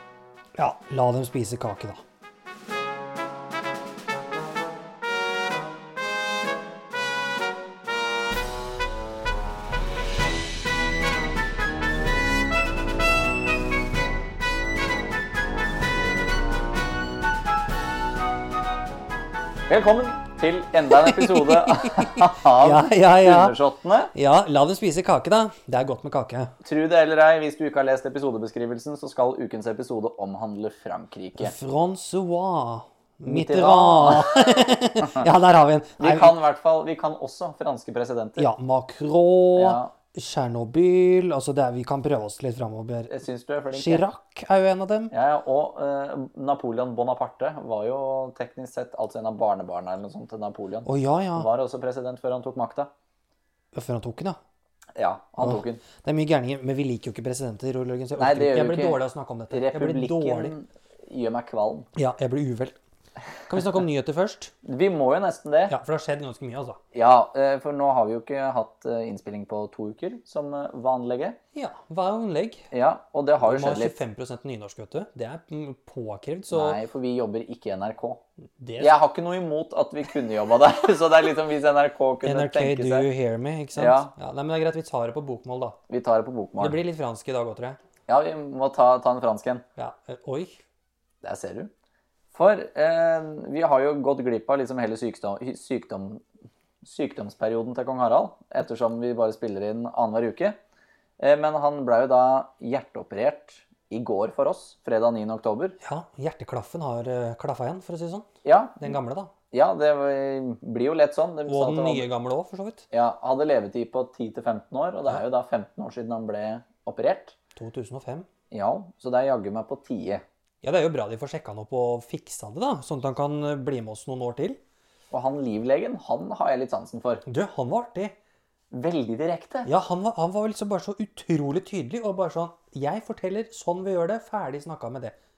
Ja, la dem spise kake, da. Velkommen til enda en episode av Ja, ja, ja. Undersåttene. Ja, la dem spise kake, da. Det er godt med kake. Tro det eller ei, hvis du ikke har lest episodebeskrivelsen, så skal ukens episode omhandle Frankrike. Francois Mitterrand. Mitterrand. ja, der har vi en. Vi kan i hvert fall, vi kan også franske presidenter. Ja, Macron, Ja. Tsjernobyl altså det er, Vi kan prøve oss litt framover. Jeg syns du er flink. jeg. Chirac er jo en av dem. Ja, ja, og eh, Napoleon Bonaparte var jo teknisk sett altså en av barnebarna eller noe sånt til Napoleon. Å ja, ja. Var også president før han tok makta. Før han tok den, ja. Ja, han tok den. Det er mye gærninger, men vi liker jo ikke presidenter. Ole Jørgen, så jeg Nei, orker det gjør vi ikke. jeg blir ikke. dårlig av å snakke om dette. Jeg blir dårlig. Republikken gjør meg kvalm. Ja, jeg blir uvel. Kan vi snakke om nyheter først? Vi må jo nesten det. Ja, for det har skjedd ganske mye, altså. Ja, eh, for nå har vi jo ikke hatt eh, innspilling på to uker, som eh, vanlige. Ja, hva er innlegg? Ja, og det har jo Vi har skjedd litt. 25 nynorsk, vet du. Det er mm, påkrevd, så Nei, for vi jobber ikke i NRK. det Jeg har ikke noe imot at vi kunne jobba der, så det er liksom hvis NRK kunne NRK, tenke do seg you hear me? Ikke sant? Ja. nei, men det er greit, vi tar det på bokmål, da. Vi tar det på Det bokmål. blir litt fransk i dag òg, tror jeg. Ja, vi må ta, ta en fransk en. Ja. eh, Oi. Der ser du. For eh, vi har jo gått glipp av liksom hele sykdom, sykdom, sykdomsperioden til kong Harald, ettersom vi bare spiller inn annenhver uke. Eh, men han ble jo da hjerteoperert i går for oss, fredag 9. oktober. Ja, hjerteklaffen har eh, klaffa igjen, for å si det sånn. Ja, Den gamle, da. ja det var- blir jo lett sånn. Det sa Og at den han- nye gamle òg, for så vidt. Ja, hadde levetid på 10-15 år, og det er jo da 15 år siden han ble operert. 2005. Ja, så det er jaggu meg på tide. Ja, det er jo bra de får sjekka han opp og fiksa det, da. Sånn at han kan eh, bli med oss noen år til. Og han livlegen, han har jeg litt sansen for. Du, han var artig. Veldig direkte. Ja, han var, han var liksom bare så utrolig tydelig og bare sånn Jeg forteller sånn vi gjør det. Ferdig snakka med det.